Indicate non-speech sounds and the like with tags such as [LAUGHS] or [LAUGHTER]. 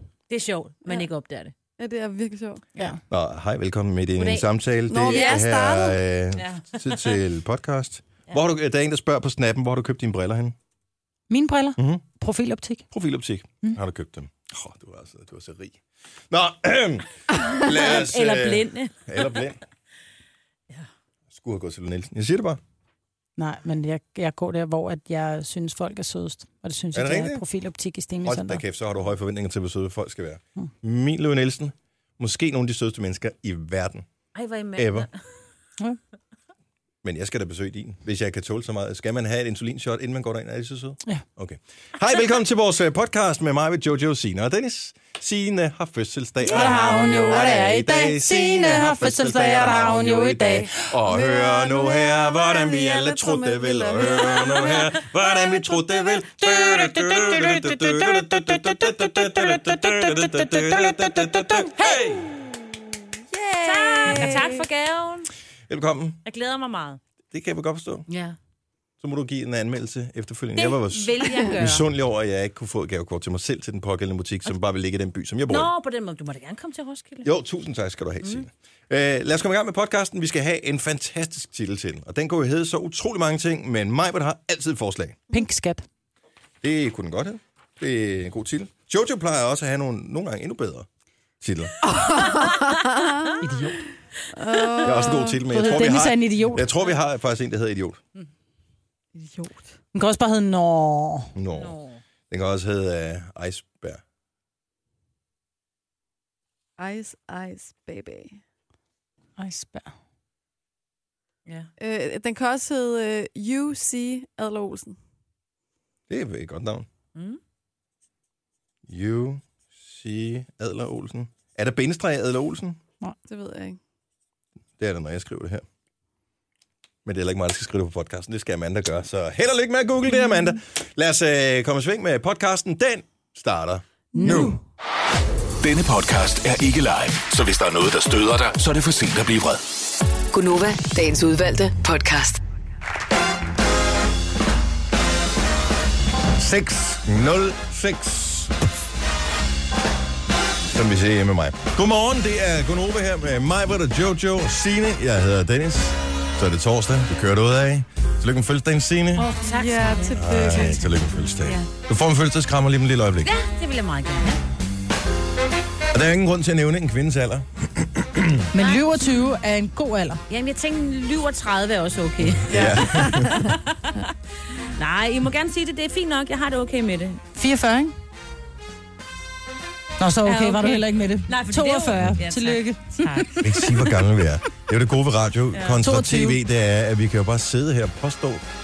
Det er sjovt, man ikke opdager det. Ja, det er virkelig sjovt. Ja. Nå, hej, velkommen med i en Goddag. samtale. Nå, vi er her øh, Ja. tid til podcast. Hvor har du, der er en, der spørger på snappen, hvor har du købt dine briller hen? Mine briller. Mhm. Profiloptik. Profiloptik. Mm. Har du købt dem? Åh, oh, du, er altså, du er så rig. Nå, lad os... Eller øh, blinde. Eller blind. Ja. Skulle have gået til Lund Nielsen. Jeg siger det bare. Nej, men jeg, jeg går der, hvor at jeg synes, folk er sødest. Og det synes Er jeg, det det er rigtigt? profiloptik Hold da i Stenmidtcenter. kæft, så har du høje forventninger til, hvor søde folk skal være. Mm. Min Lund Nielsen. Måske nogle af de sødeste mennesker i verden. Ej, hvor er I mand. Ever. Ja. Men jeg skal da besøge din, hvis jeg kan tåle så meget. Skal man have et insulinshot, inden man går derind? Er det så sød? Ja. Okay. Hej, velkommen til vores øh, podcast med mig, med Jojo, Sina og Dennis. Sine har fødselsdag. Og det har hun jo, og det er i dag. Signe har fødselsdag, og det har hun jo i dag. Og hør nu her, hvordan vi alle trodde vel. Og hør nu her, hvordan vi trodde vel. Hey! Tak, og tak for gaven. Velkommen. Jeg glæder mig meget. Det kan vi godt forstå. Ja. Så må du give en anmeldelse efterfølgende. Det Jeg var vil jeg gøre. misundelig over, at jeg ikke kunne få et gavekort til mig selv til den pågældende butik, som bare vil ligge i den by, som jeg bor i. Nå, på den måde. Du må da gerne komme til Roskilde. Jo, tusind tak skal du have, Signe. Mm. Øh, lad os komme i gang med podcasten. Vi skal have en fantastisk titel til den, og den kunne jo hedde så utrolig mange ting, men Majbert har altid et forslag. Pink skat. Det kunne den godt hedde. Det er en god titel. Jojo plejer også at have nogle, nogle gange endnu bedre titler. [LAUGHS] Idiot. Det er også en god titel, men Du jeg tror, hedder vi Dennis er har, en idiot. jeg tror, vi har faktisk en, der hedder Idiot. Idiot. Den kan også bare hedde, Nå. Nå. Nå. No. Den kan også hedde uh, Iceberg. Ice, ice, baby. Ej, spær. Ja. Øh, den kan også hedde øh, UC Adler Olsen. Det er et godt navn. Mm. U.C. Adler Olsen. Er der bindestreg i Adler Olsen? Det ved jeg ikke. Det er det, når jeg skriver det her. Men det er heller ikke mig, der skal skrive det på podcasten. Det skal Amanda gøre. Så held og lykke med at google det, Amanda. Lad os øh, komme i sving med podcasten. Den starter nu. Denne podcast er ikke live, så hvis der er noget, der støder dig, så er det for sent at blive vred. Gunova, dagens udvalgte podcast. 606. Som vi siger hjemme med mig. Godmorgen, det er Gunova her med mig, Britt og Jojo, Sine. Jeg hedder Dennis. Så er det torsdag. Du kører det ud af. Tillykke med fødselsdagen, Signe. Åh, tak. Ja, Signe. tillykke. Ej, tillykke med fødselsdagen. Ja. Du får en fødselsdagskrammer lige om et lille øjeblik. Ja, det vil jeg meget gerne. have. Og der er ingen grund til at nævne en kvindes alder. Men lyver 20 er en god alder. Jamen, jeg tænkte, lyv og 30 er også okay. Ja. Nej, I må gerne sige det. Det er fint nok. Jeg har det okay med det. 44, ikke? Nå, så okay, Ja, okay. var du heller ikke med det. Nej, for det er jo- 42. Ja, tak. Tillykke. [LAUGHS] Tak. ikke sige, hvor gamle vi er. Det er jo det gode ved radio ja. kontra 22. tv, det er, at vi kan jo bare sidde her og påstå,